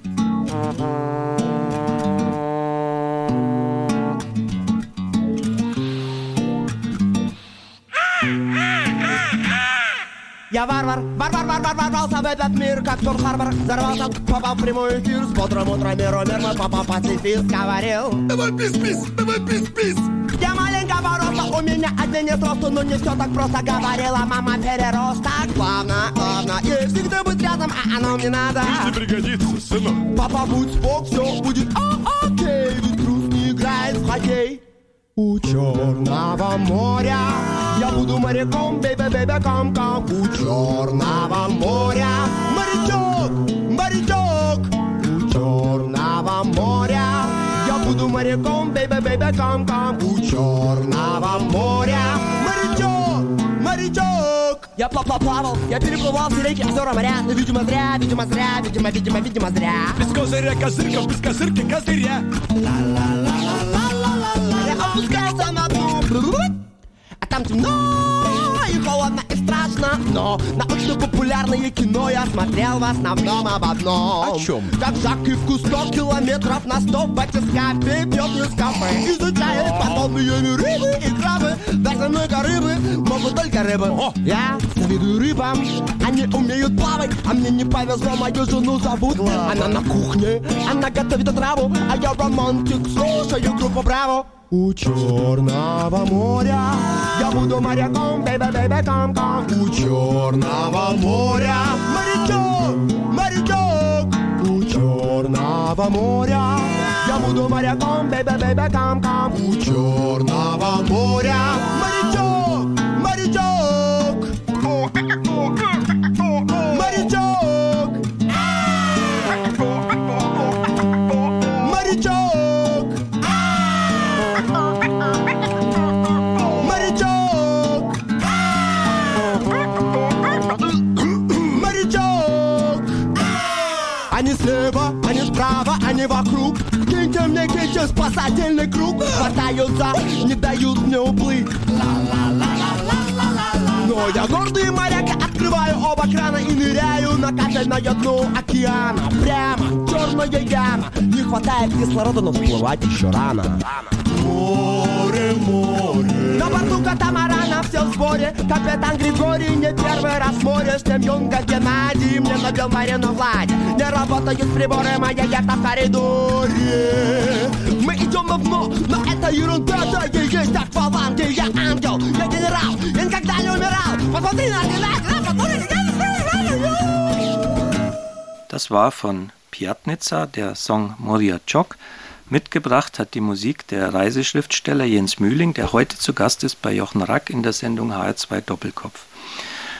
Я варвар, варвар, варвар, ворвался в этот мир, как Тор Харбор. Взорвался, попал в прямой эфир С бодрым утром Миромер папа пацифист говорил. Давай пис-пис, давай пис-пис Я маленького роста, у меня один нет росту Но не все так просто, говорила мама переросток. Плавно, плавно, ей всегда быть рядом, а оно мне надо. Не пригодится, сынок. Папа, будь спок, все будет окей Ведь груз не играет в хоккей. У Черного моря Я буду моряком, бебе-бебяком, как у черного моря. Морячок, морячок, у черного моря. Я буду моряком, бебе-бебяком, как у черного моря. Морячок, морячок. Я плавал, я переплывал все реки обзора моря Но видимо зря, видимо зря, видимо, видимо, видимо зря Без козыря козырька, без козырки козыря Ла-ла-ла-ла-ла-ла-ла Я опускался на дно там темно и холодно и страшно. Но научно-популярное кино я смотрел в основном об одном. О чем? Как Жак и в кустов километров на сто батискафе пьет из кафе. Изучает подводные миры и крабы. Даже много рыбы могут только рыбы. О! Я завидую рыбам Они умеют плавать. А мне не повезло, мою жену зовут. Она на кухне, она готовит отраву. А я романтик, слушаю группу Браво у Черного моря. Я буду моряком, бейбе, бейбе, ком, ком У Черного моря. Морячок, морячок. У Черного моря. Я буду моряком, бейбе, бейбе, ком, ком У Черного моря Мне, киньте спасательный круг Хватаются, не дают мне уплыть. Но я гордый моряк, открываю оба крана и ныряю на капельное дно океана. Прямо, черная яма, не хватает кислорода, но всплывать еще рано. Море, море На борту катамарана все в сборе Капитан Григорий не первый раз в море С тем юнга Геннадий мне набил Марину Владь Не работают приборы, моя яхта в коридоре Мы идем на дно, но это ерунда Да я есть так фаланги, я ангел, я генерал Я никогда не умирал, посмотри на меня Das war von Piatnica der Song Moriachok Mitgebracht hat die Musik der Reiseschriftsteller Jens Mühling, der heute zu Gast ist bei Jochen Rack in der Sendung HR2 Doppelkopf.